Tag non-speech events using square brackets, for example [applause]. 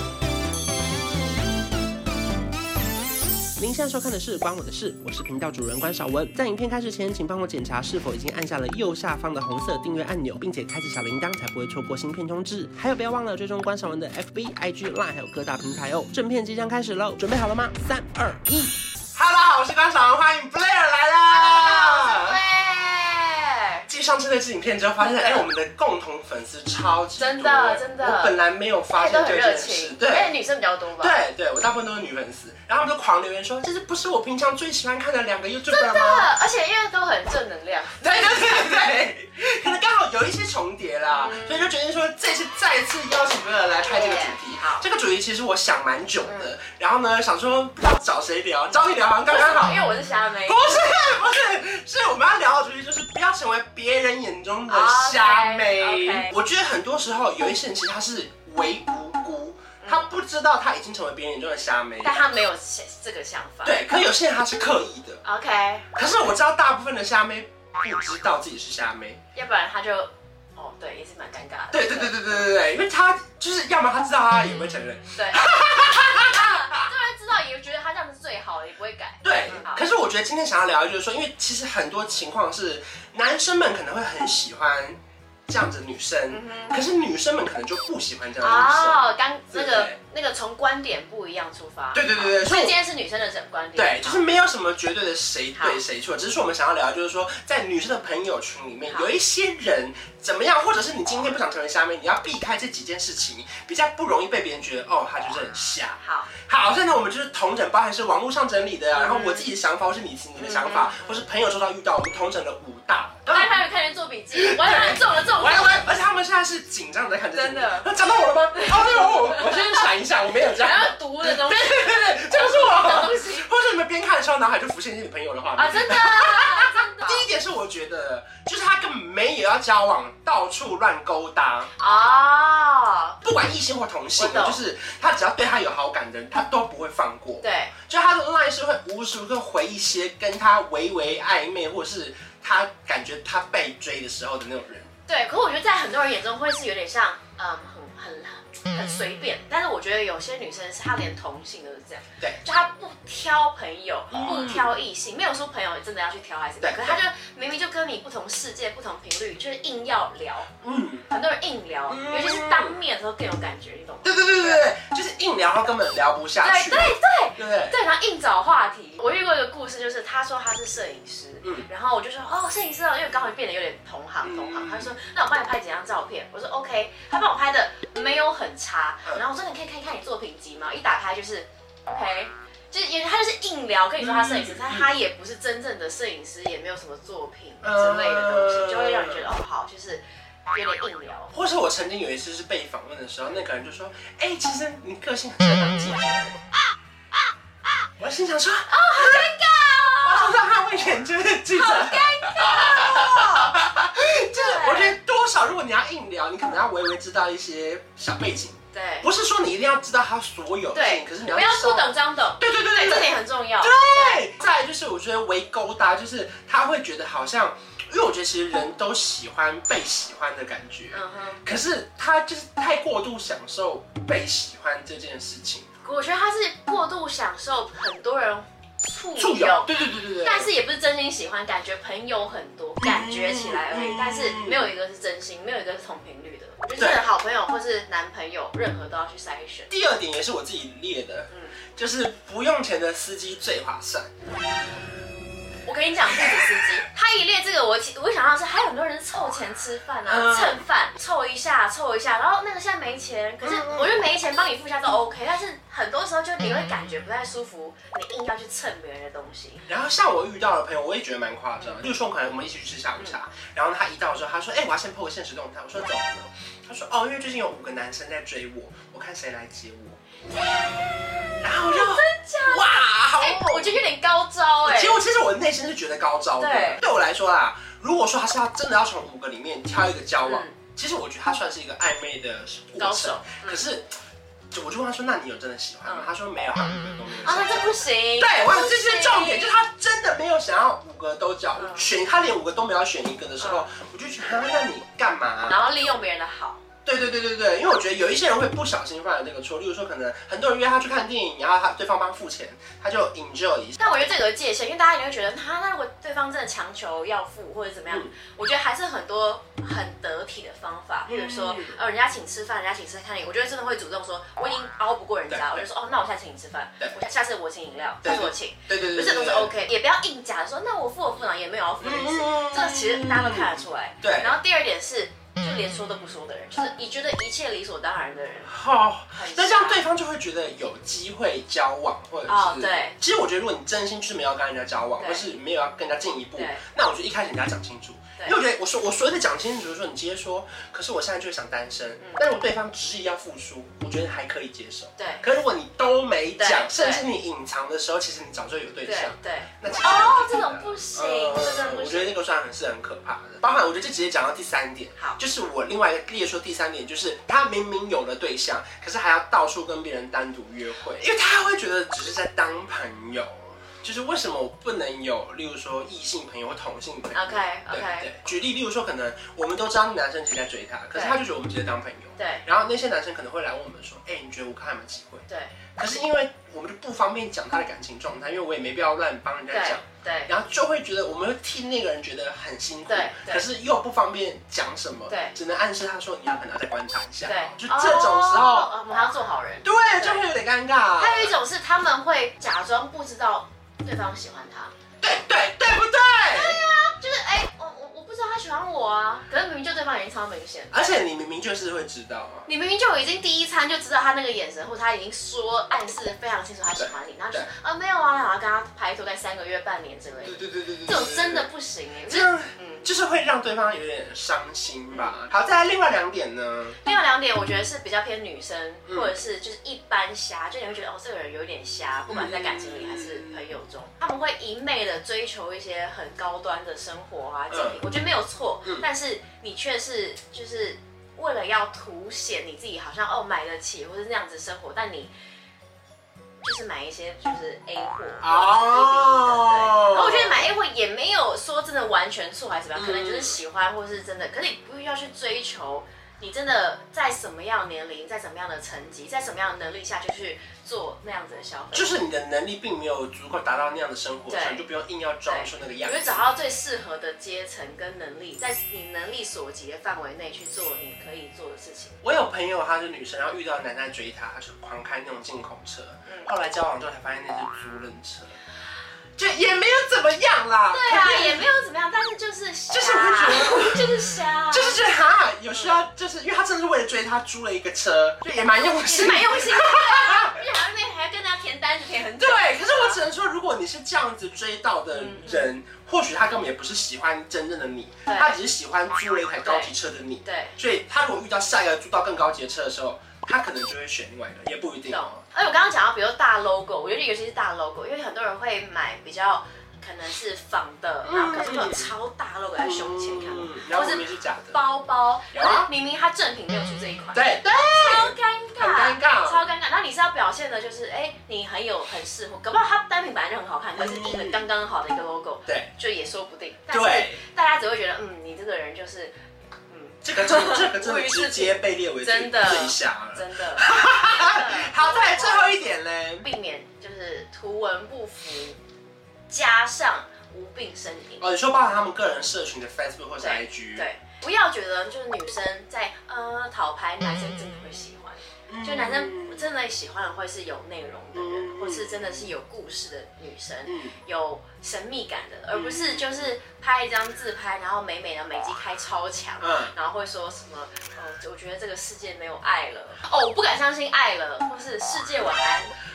您现在收看的是《关我的事》，我是频道主人关少文。在影片开始前，请帮我检查是否已经按下了右下方的红色订阅按钮，并且开启小铃铛，才不会错过新片通知。还有，不要忘了追踪关少文的 FB、IG、Line，还有各大平台哦。正片即将开始喽，准备好了吗？三、二、一，Hello，我是关少文，欢迎 Blair 来啦！对，继上次那支影片之后，发现哎、我们的共同粉丝超级多真的真的我本来没有发大家现都这很热件事情，，而且对。女生比较多吧？对对，我大部分都是女粉丝，然后他们就狂留言说，这是不是我平常最喜欢看的两个 YouTuber 吗？呃，而且因为都很正能量。对对对对，可能刚好有一些重叠啦，嗯所以就决定说这次再次邀请薇儿来拍这个主题。好这个主题其实我想蛮久的，然后呢想说不知道找谁聊，找你聊好像刚刚好哦因。为我是虾妹不。是不是，是我们要聊的主题就是不要成为别人眼中的虾妹。 OK，OK 我觉得很多时候有一些人其实他是为无辜，嗯他不知道他已经成为别人眼中的虾妹。但他没有想这个想法。对，可有些人他是刻意的。 ，OK，可是我知道大部分的虾妹不知道自己是虾妹。要不然他就，哦，对，也是蛮尴尬的。对对对对对对对，因为他就是要么他知道他也不会承认。对。 [laughs] [laughs] 当然知道，也觉得他这样是最好的，也不会改。对嗯，好可是我觉得今天想要聊的就是说，因为其实很多情况是男生们可能会很喜欢这样子的女生，可是女生们可能就不喜欢这样的女生。嗯哦，刚那对个对那个从观点不一样出发。对对对对好所所以以我今天是女生的整观点。对，就是没有什么绝对的谁对谁错，只是说我们想要聊，就是说在女生的朋友群里面，好有一些人怎么样，或者是你今天不想成为虾妹，你要避开这几件事情，比较不容易被别人觉得哦，她就是很瞎。好。好，所以呢，我们就是同整，包含是网络上整理的，啊然后我自己的想法，或是你你的想法，或是朋友周遭遇到，我们同整了五大。我嗯还看人看人做笔记，我还看人中了中 [laughs] 了。中完了了完了，而且他们现在是紧张的在看这些哎真的那讲到 [laughs] 我了吗？哦，对，我我先闪一下，我没有这样还。要读的东 [laughs] 西对对对对，就是我。东西或者你们边看的时候，脑海就浮现一些你朋友的画面。啊，真的啊真的。第一点是我觉得，就是他根本没有要交往，到处乱勾搭，哦，不管异性或同性我，懂就是他只要对他有好感的人，他都不会放过。对，就他的 line 是会无时无刻回一些跟他微微暧昧，或是他感觉他被追的时候的那种人。对，可我觉得在很多人眼中会是有点像，嗯，很很嗯很随便。但是我觉得有些女生是她连同性都是这样，对，就她不挑朋友，不挑异性，没有说朋友真的要去挑还是怎么样，可嗯对是她就明明就跟你不同世界、不同频率，就是硬要聊。嗯，很多人硬聊，嗯尤其是当面的时候更有感觉，你懂吗？对对对对对，就是硬聊，他根本聊不下对去，对对对不对？对，然后硬找话题。我遇过一个故事，就是她说她是摄影师，嗯然后我就说哦，摄影师哦，因为刚好变得有点同行同行。嗯他就说那我帮你拍几张照片，我说 OK。他帮我拍的没有很差，然后我说你可以看一看你作品集吗？一打开就是 OK。就是也，他就是硬聊，跟你说他摄影师，嗯但他也不是真正的摄影师，也没有什么作品嗯之类的东西，就会让你觉得哦，好，就是有点硬聊。或是我曾经有一次是被访问的时候，那个人就说：“哎、其实你个性很适合当记者。”我心想哦说：“啊，好尴尬、哦！”我想让他为人就是记者，好尴尬、哦 [laughs] 就是我觉得多少，如果你要硬聊，你可能要微微知道一些小背景，对，不是说你一定要知道他所有的事情，对可是，你不要要知不道懂装懂，对对对对，对这对点很重要。对，再来就是我觉得为勾搭，就是他会觉得好像，因为我觉得其实人都喜欢被喜欢的感觉，嗯哼，可是他就是太过度享受被喜欢这件事情，我觉得他是过度享受很多人簇触拥友，对对对对对，嗯但是也不是真心喜欢，感觉朋友很多，感觉起来而已，嗯但是没有一个是真心，没有一个是同频率的。我觉得真的好朋友或是男朋友，任何都要去筛选。第二点也是我自己列的，嗯就是不用钱的司机最划算，我跟你讲，不止司机，他一列这个，我其我想到是还有很多人是凑钱吃饭啊，嗯蹭饭，凑一下凑一下，然后那个现在没钱，可是嗯嗯我觉得没钱帮你付一下都 OK，但是很多时候就你会感觉不太舒服，你硬要去蹭别人的东西。然后像我遇到的朋友，我也觉得蛮夸张的。例如说，可能我们一起去吃下午茶，嗯然后他一到的时候，他说：“哎、我要先 po 个现实动态。”我说：“怎啊么了？”他说：“哦，因为最近有五个男生在追我，我看谁来接我。”哎其实我其实我内心是觉得高招的。对对我来说啦，如果说他是要真的要从五个里面挑一个交往，嗯其实我觉得他算是一个暧昧的过程高手嗯可是就我就问他说：“那你有真的喜欢吗？”嗯他说：“没有，他五个都没有。啊，那这不行。对，我有不这行是重点，就是他真的没有想要五个都交，嗯选他连五个都没有选一个的时候，我就觉得啊那你干嘛、然后利用别人的好，对对对对对，因为我觉得有一些人会不小心犯了这个错，例如说可能很多人约他去看电影，然后他对方帮付钱，他就 enjoy 一下。但我觉得这个界限，因为大家也会觉得，他那如果对方真的强求要付或者怎么样，嗯我觉得还是很多很得体的方法，比如说嗯，呃，人家请吃饭，人家请吃饭看电影，我觉得真的会主动说，我已经熬不过人家，我对就说，哦，那我下次请你吃饭对，我下次我请饮料，对下次我请，对对就对这对都对是 OK，也不要硬夹说，那我付我付呢，也没有要付的意思，嗯这其实大家都看得出来。对然后第二点是，就连说都不说的人，就是你觉得一切理所当然的人，好，很那这样瞎对方就会觉得有机会交往，或者是、哦对。其实我觉得，如果你真心就是没有跟人家交往，对或是没有要跟人家进一步对，那我觉得一开始你跟他讲清楚。对因为我觉得我说我所谓的讲清楚，就是说你直接说，可是我现在就是想单身。嗯但如果对方执意要付出，我觉得还可以接受。对可是如果你都没讲，对甚至你隐藏的时候，其实你早就有对对象。对。那其实哦我，觉这得种不行，呃这真的不我觉得行。那个算很是很可怕的。包含我觉得就直接讲到第三点，好就是我另外一个列说第三点，就是他明明有了对象，可是还要到处跟别人单独约会，因为他会觉得只是在当朋友。就是为什么我不能有，例如说异性朋友或同性朋友 OK 对 OK，对。举例，例如说，可能我们都知道男生直接在追她，可是对他就觉得我们直接当朋友。对然后那些男生可能会来问我们说，哎、你觉得我看有没有机会？对可是因为我们就不方便讲他的感情状态，因为我也没必要乱帮人家对讲。对然后就会觉得我们会替那个人觉得很辛苦对，对可是又不方便讲什么，对只能暗示他说你要可能要再观察一下，对，就这种时候，哦我们还要做好人。对，就会有点尴尬。还有一种是他们会假装不知道对方喜欢他，对对对不对？就是哎，我我我不知道他喜欢我啊，可是明明就对方已经超明显了。而且你明明就是会知道啊，你明明就已经第一餐就知道他那个眼神，或他已经说暗示得非常清楚他喜欢你，然后就说啊没有啊，然后跟他拍拖在三个月、半年之类对的，对对对对，这种真的对。不行哎、这就是样嗯，就是会让对方有点伤心吧。好，再来另外两点呢，另外两点我觉得是比较偏女生，嗯或者是就是一般瞎，就你会觉得哦这个人有点瞎，不管在感情里嗯还是朋友中，他们会一昧的追求一些很高端的生活啊精品，我觉得没有错嗯，但是你却是就是为了要凸显你自己好像哦买得起或是那样子生活，但你就是买一些就是 A 货哦然后我觉得买 A 货也没有说真的完全错还是怎么样，可能嗯就是喜欢或是真的，可是你不需要去追求。你真的在什么样的年龄，在什么样的层级，在什么样的能力下就去做那样子的消费？就是你的能力并没有足够达到那样的生活，对所以就不用硬要装出那个你样会子找。到最适合的阶层跟能力，在你能力所及的范围内去做你可以做的事情。我有朋友，她是女生，然后遇到男生在追她，她就狂开那种进口车，嗯后来交往之后才发现那是租赁车，就也没有怎么样啦。对啊可，是也没有怎么样，但是就是瞎，就是会觉得就是瞎， [laughs] 就是觉得哈，有需要，就是因为她真的是为了追他租了一个车，就也蛮用也心是。蛮用心的，而且还那边还要跟他填单子填很久。 [laughs] 对，可是我只能说，如果你是这样子追到的人，或许他根本也不是喜欢真正的你，嗯对他只是喜欢租了一台高级车的你。对，所以他如果遇到下一个租到更高级的车的时候，他可能就会选另外一个，也不一定懂哦。。而且我刚刚讲到，比如大 logo，我觉得尤其是大 logo，因为很多人会买比较可能是仿的，然后可是会有超大 logo 在胸前看到，嗯然后或明是明是假的。包包，有啊然后明明它正品没有出这一款，对对，超尴尬，很尴尬超尴尬。那你是要表现的，就是哎、你很有很适合，搞不好它单品本来就很好看，可是印的刚刚好的一个 logo，对就也说不定。但是对，大家只会觉得，嗯，你这个人就是，嗯，这个真的这个真的直接被列为最真的最瞎了。真 [laughs] 嗯的。好，再来最后一点嘞，避免就是图文不符，加上无病呻吟。哦，你说包含他们个人社群的 Facebook 或是对 IG，，对，不要觉得就是女生在呃讨牌，男生真的会喜欢，嗯就男生真的喜欢的会是有内容的人，嗯或是真的是有故事的女生。嗯，有神秘感的，而不是就是拍一张自拍，然后美美的美肌开超强，嗯然后会说什么，哦，我觉得这个世界没有爱了，哦，我不敢相信爱了，或是世界晚安